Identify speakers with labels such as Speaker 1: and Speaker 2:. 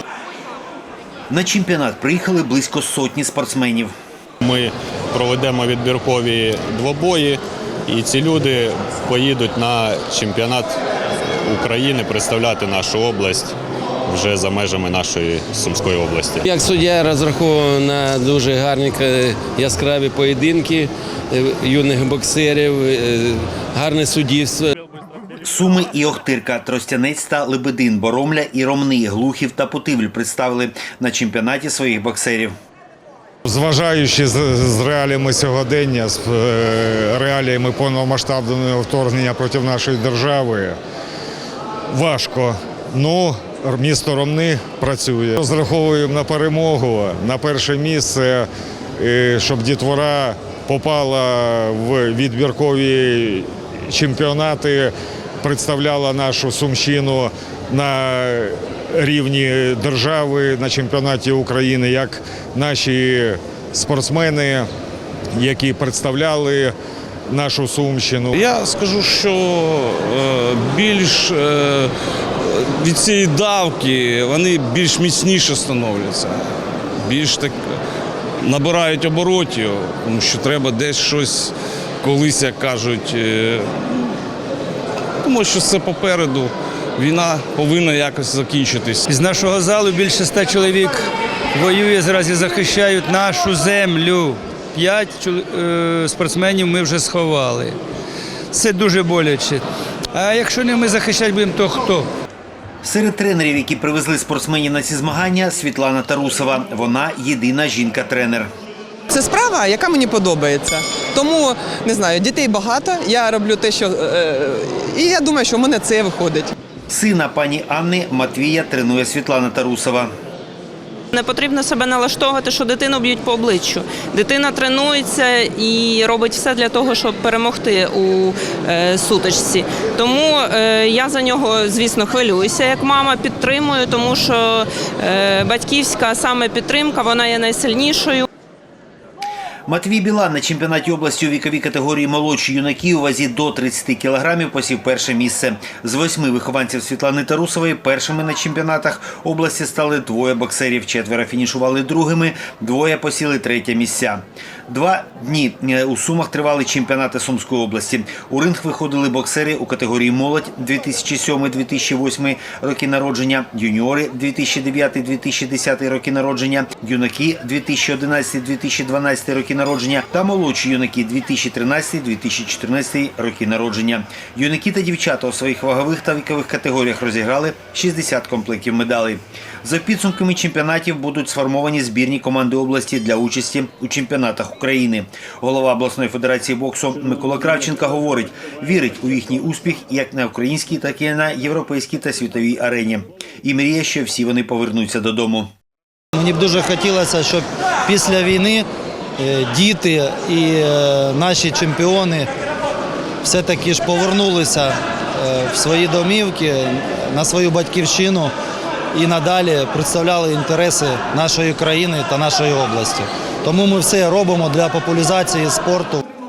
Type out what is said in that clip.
Speaker 1: На чемпіонат приїхали близько сотні спортсменів.
Speaker 2: Ми проведемо відбіркові двобої, і ці люди поїдуть на чемпіонат України представляти нашу область вже за межами нашої Сумської області.
Speaker 3: Як суддя розраховував на дуже гарні е, яскраві поєдинки е, юних боксерів, е, гарне суддівство.
Speaker 1: Суми і Охтирка, Тростянець та Лебедин, Боромля і Ромни, Глухів та Путивль представили на чемпіонаті своїх боксерів.
Speaker 4: Зважаючи з, реаліями сьогодення, з реаліями повномасштабного вторгнення проти нашої держави, важко. Ну, місто Ромни працює. Розраховуємо на перемогу, на перше місце, е, щоб дітвора попала в відбіркові чемпіонати, представляла нашу Сумщину на рівні держави на чемпіонаті України, як наші спортсмени, які представляли нашу Сумщину.
Speaker 5: Я скажу, що е, більш е, від цієї давки вони більш міцніше становляться, більш так набирають оборотів, тому що треба десь щось колись, як кажуть, е, тому що все попереду. Війна повинна якось закінчитись.
Speaker 6: З нашого залу більше ста чоловік воює зараз і захищають нашу землю. П'ять е, спортсменів ми вже сховали. Це дуже боляче. А якщо не ми захищати будемо, то хто?
Speaker 1: Серед тренерів, які привезли спортсменів на ці змагання, Світлана Тарусова. Вона єдина жінка-тренер.
Speaker 7: Це справа, яка мені подобається. Тому не знаю, дітей багато. Я роблю те, що е, і я думаю, що в мене це виходить.
Speaker 1: Сина пані Анни Матвія тренує Світлана Тарусова.
Speaker 8: Не потрібно себе налаштовувати, що дитину б'ють по обличчю. Дитина тренується і робить все для того, щоб перемогти у е, сутичці. Тому е, я за нього, звісно, хвилююся як мама, підтримую, тому що е, батьківська саме підтримка вона є найсильнішою.
Speaker 1: Матвій Білан на чемпіонаті області у віковій категорії молодші юнаки у вазі до 30 кілограмів посів перше місце. З восьми вихованців Світлани Тарусової першими на чемпіонатах області стали двоє боксерів. Четверо фінішували другими, двоє посіли третє місця. Два дні е, у Сумах тривали чемпіонати Сумської області. У ринг виходили боксери у категорії молодь 2007-2008 роки народження, юніори 2009-2010 роки народження, юнаки 2011-2012 роки народження та молодші юнаки 2013-2014 роки народження. Юнаки та дівчата у своїх вагових та вікових категоріях розіграли 60 комплектів медалей. За підсумками чемпіонатів будуть сформовані збірні команди області для участі у чемпіонатах України. Голова обласної федерації боксу Микола Кравченка говорить, вірить у їхній успіх як на українській, так і на європейській та світовій арені. І мріє, що всі вони повернуться додому.
Speaker 9: Мені б дуже хотілося, щоб після війни діти і е, наші чемпіони все-таки ж повернулися е, в свої домівки, на свою батьківщину і надалі представляли інтереси нашої країни та нашої області. Тому ми все робимо для популяризації спорту.